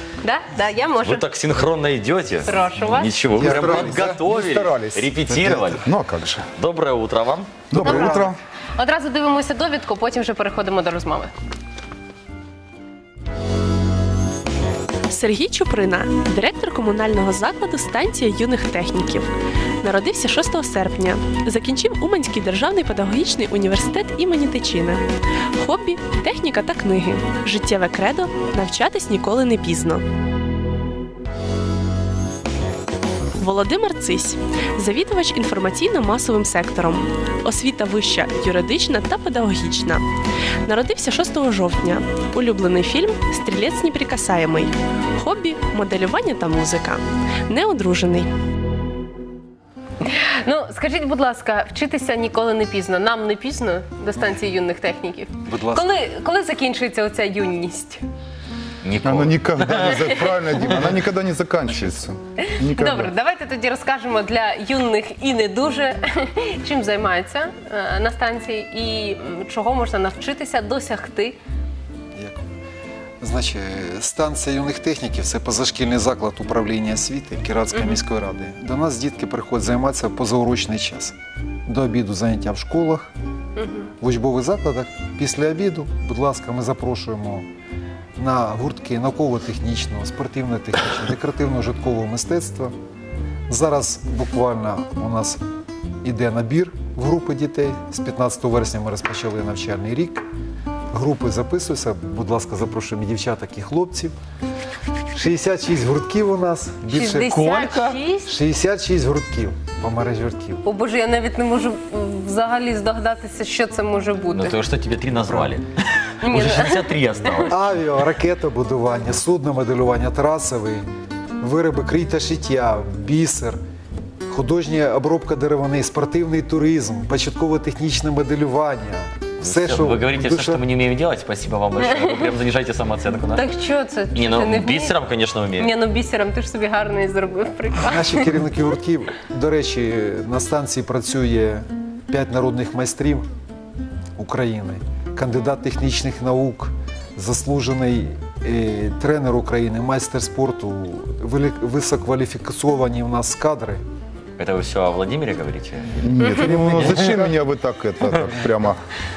Да, да, я можу. Вы так синхронно идете. Прошу вас. Ничего, вы прям старались, репетировали. Ну а как же. Доброе утро вам. Доброе утро. Одразу дивимося довідку, потім вже переходимо до розмови. Сергій Чуприна, директор комунального закладу станція юних техніків. Народився 6 серпня. Закінчив Уманський державний педагогічний університет імені Тичини. Хобі техніка та книги. Життєве кредо навчатись ніколи не пізно. Володимир Цись, завідувач інформаційно-масовим сектором. Освіта вища, юридична та педагогічна. Народився 6 жовтня. Улюблений фільм Стрілець неприкасаємий. Хобі моделювання та музика. Неодружений. Ну, скажіть, будь ласка, вчитися ніколи не пізно. Нам не пізно до станції юних техніків. Будь ласка. Коли, коли закінчується оця юність? Никола. Она никогда не за- правильно, Дима, она никогда не заканчивается. Никогда. Добре, давайте тоді розкажемо для юних і не дуже, чим займаються е, на станції і чого можна навчитися досягти. Дякую. Значить, станція юних техніків це позашкільний заклад управління освіти Кіратської міської ради. До нас дітки приходять займатися в позаурочний час. До обіду заняття в школах, в учбових закладах. Після обіду, будь ласка, ми запрошуємо на гуртки науково-технічного, спортивно-технічного, декоративно-житкового мистецтва. Зараз буквально у нас іде набір в групи дітей. З 15 вересня ми розпочали навчальний рік. Групи записуються. Будь ласка, запрошуємо і дівчаток і хлопців. 66 гуртків у нас. Більше 66? 66 гуртків по мережі гуртків. О Боже, я навіть не можу взагалі здогадатися, що це може бути. Ну то что тебе три назвали? Уже ну. 63 осталось. Авіо, ракетобудування, судномоделювання, трасовий, вироби крій та шиття, бісер, художня обробка деревини, спортивний туризм, початково-технічне моделювання. Все, що Вы говорите все, що ми не вміємо делать. Спасибо вам большое. Вы прям занижаєте самооценку. Да? Так що це? Ні, Ти ну вмієш? бисером, конечно, умею. Ні, ну бісером, ти ж собі гарний зробив приклад. Наші керівники гуртків, до речі, на станції працює п'ять народних майстрів України кандидат технічних наук, заслужений е, тренер України, майстер спорту, висококваліфіковані у нас кадри. Это вы все о Владимире говорите? Нет, ну зачем меня вы так это так прямо?